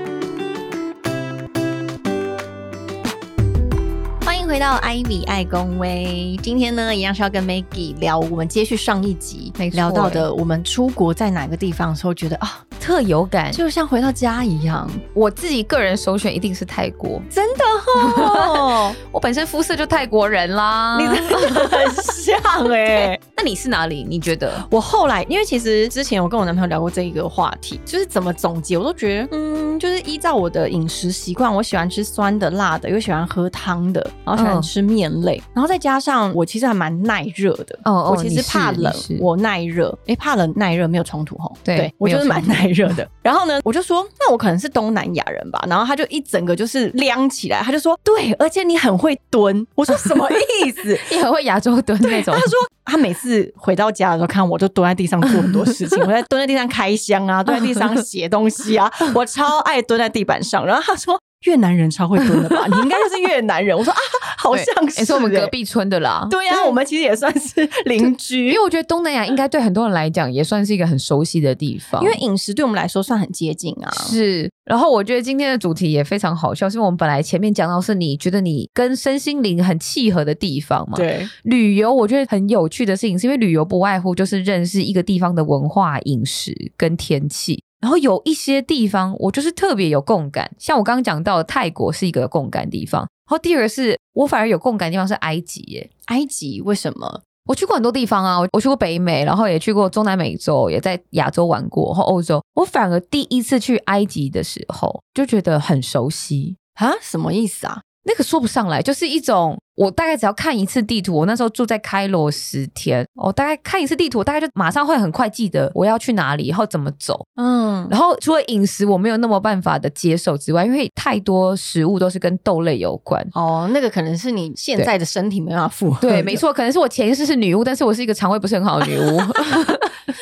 欢迎回到 Ivy 爱公威，今天呢，一样是要跟 Maggie 聊我们接续上一集没错聊到的，我们出国在哪个地方的时候，觉得啊，特有感。就就像回到家一 样，我自己个人首选一定是泰国，真的 哦，我本身肤色就泰国人啦。你真的很像哎、 那你是哪里？你觉得？我后来，因为其实之前我跟我男朋友聊过这一个话题，就是怎么总结，我都觉得，嗯，就是依照我的饮食习惯，我喜欢吃酸的、辣的，又喜欢喝汤的，然后喜欢嗯吃面类，然后再加上我其实还蛮耐热的。哦我其实怕冷，我耐热，诶、怕冷耐热没有冲突吼。对我就是没有冲蛮突耐热的。 然后呢，我就说，那我可能是东南亚人吧。然后他就一整个就是亮起来，他就说，对，而且你很会蹲。我说什么意思？你很会亚洲蹲那种他。说他每次回到家的时候，看我就蹲在地上做很多 事情，我在蹲在地上开箱啊，蹲在地上写东西 啊，我超爱蹲在地板上。然后他说。越南人超会蹲的 吧？你应该就是越南人。我说啊，好像是、欸，也是我们隔。壁村的啦。对呀、啊，我们其实也算是邻居，因为我觉得东南亚应该对很多人来讲也算是一个很熟悉的地方，因为饮食对我们来说算很接近啊。是。然后我觉得今天的主题也非常好笑，是因为我们本来前面讲到是你觉得你跟身心灵很契合的地方嘛，对，旅游我觉得很有趣的事情，是因为旅游不外乎就是认识一个地方的文化、饮食跟天气。然后有一些地方我就是特别有共感，像我刚刚讲到的泰国是一个有共感地方。然后第二个是我反而有共感的地方是埃及耶，埃及为什么？我去过很多地方啊，我我去过北美，然后也去过中南美洲，也在亚洲玩过，然后欧洲。我反而第一次去埃及的时候就觉得很熟悉，啊？什么意思啊？那个说不上来，就是一种我大概只要看一次地图，我那时候住在开罗十天，我、大概看一次地图，我大概就马上会很快记得我要去哪里，然后怎么走。嗯，然后除了饮食我没有那么办法的接受之外，因为太多食物都是跟豆类有关。哦，那个可能是你现在的身体没办法负荷。 对，没。错，可能是我潜意识是女巫，但是我是一个肠胃不是很好的女 巫。